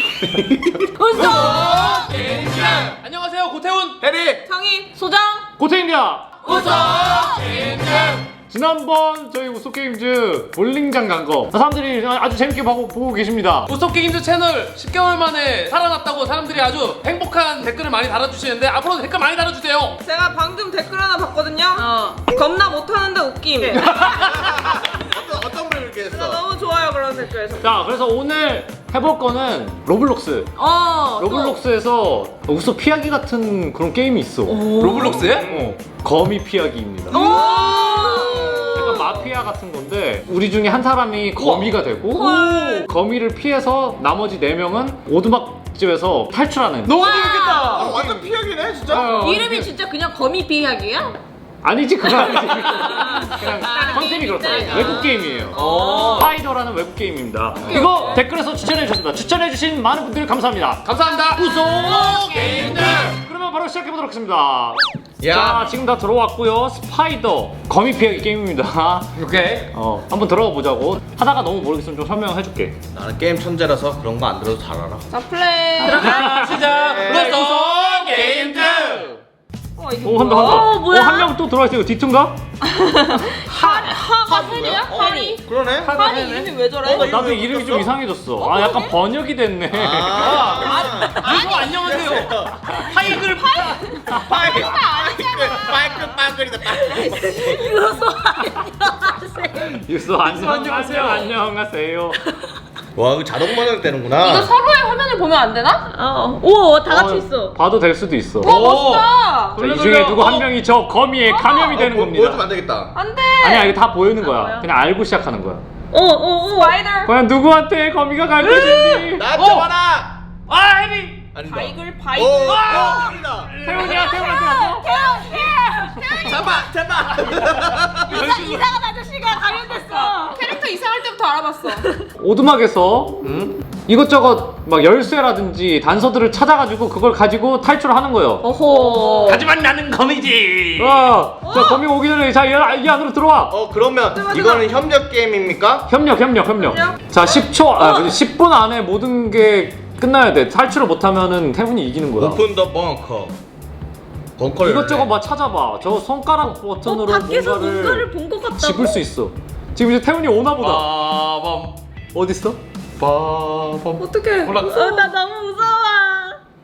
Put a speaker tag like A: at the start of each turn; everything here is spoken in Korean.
A: 어서
B: 안녕하세요. 고태훈
C: 해리.
D: 정희
A: 소장.
C: 고태입니다.
A: 어서
C: 지난번 저희 우소 게임즈 볼링장 간 거 사람들이 아주 재밌게 보고, 보고 계십니다.
B: 우석 게임즈 채널 10개월 만에 살아났다고 사람들이 아주 행복한 댓글을 많이 달아주시는데 앞으로도 댓글 많이 달아주세요.
D: 제가 방금 댓글 하나 봤거든요.
A: 어.
D: 겁나 못하는데 웃김 너무 좋아요 그런 댓글에서
C: 자, 그래서 오늘 해볼 거는 로블록스.
A: 어, 또.
C: 로블록스에서 우소 피하기 같은 그런 게임이 있어.
B: 로블록스에?
C: 어, 거미 피하기입니다. 약간 마피아 같은 건데 우리 중에 한 사람이 거미가 되고
A: 헐.
C: 거미를 피해서 나머지 네 명은 오두막 집에서 탈출하는.
B: 너무
E: 아,
B: 재밌겠다
E: 완전 피하기네 진짜.
C: 어,
A: 이름이 진짜 그냥 거미 비하기야?
C: 아니지 그거 아니지. 그냥 컨셉이 그렇다. 외국 게임이에요.
B: 어.
C: 파이더라는 외국 게임입니다. 이거 댓글에서 추천해 주셨습니다. 추천해 주신 많은 분들 감사합니다.
B: 감사합니다
C: 우소 게임들. 그러면 바로 시작해 보도록 하겠습니다.
E: 야.
C: 자 지금 다 들어왔고요. 스파이더 거미 피하기 게임입니다.
B: 오케이
C: 어 한번 들어가 보자고. 하다가 너무 모르겠으면 좀 설명해 줄게.
E: 나는 게임 천재라서 그런 거 안 들어도 잘 알아.
D: 자 플레이
B: 자 시작
E: 네.
B: 우석 게임즈
D: 어 이게
C: 오, 한
D: 뭐야?
C: 명.
A: 어, 뭐야?
C: 한명 또 들어와 있어요. 뒤tun가?
A: 하가 헬이야?
E: 어,
A: 헬이
E: 그러네.
D: 아니 이름이 왜 저래?
E: 어, 나
C: 나도
E: 왜
C: 이름이 좀
E: 바뀌었어?
C: 이상해졌어. 아, 약간 번역이 됐네.
E: 아.
B: 그리고 안녕하세요 파이글
E: 파이크 파이크 파이크이다 파이크.
A: 유소
C: 유소 안녕하세요. 안녕하세요.
E: 와 이거 자동 번역 되는구나.
D: 이거 서로의 화면을 보면 안 되나?
A: 어오다 같이
C: 어,
A: 있어
C: 봐도 될 수도 있어.
D: 와 멋있다
C: 자, 이 중에 누구 한 명이 저 거미에 감염이 되는
E: 어, 보- 보여주면
C: 겁니다.
E: 안 되겠다.
D: 안돼
C: 아니야, 이거 다 보이는 거야.
A: 보여?
C: 그냥 알고 시작하는 거야.
A: 어어 어
D: 스파이더
C: 과연 누구한테 거미가 갈 것인지.
E: 나 잡아라.
B: 아 해리
E: 아니다.
D: 바이글
E: 오,
D: 바이글
E: 오, 아니다.
C: 태훈이야, 태훈한테 왔어.
E: 잡아, 잡아.
A: 이상, 이상한 아저씨가 감염됐어
D: 캐릭터 이상할 때부터 알아봤어
C: 오두막에서 이것저것 막 열쇠라든지 단서들을 찾아가지고 그걸 가지고 탈출하는 거예요.
A: 어허
B: 하지만 나는 거미지
C: 와, 자 거미 오기 전에 자, 이, 안으로 들어와.
E: 어 그러면 이거는 협력 게임입니까?
C: 협력, 협력, 협력.
D: 협력?
C: 자, 10초, 아, 10분 안에 모든 게 끝나야 돼. 탈출을 못하면은 태훈이 이기는 거야.
E: 오픈 더 벙커. 벙커를
C: 이것저것. 막 찾아봐. 저 손가락
A: 어
C: 버튼으로
A: 밖에서 뭔가를
C: 뭔가를
A: 본 것 같다고?
C: 집을 수 있어. 지금 이제 태훈이 오나 보다.
B: 빠밤
C: 어디 있어?
B: 빠밤
D: 어떡해
B: 올라
A: 어, 나 너무 무서워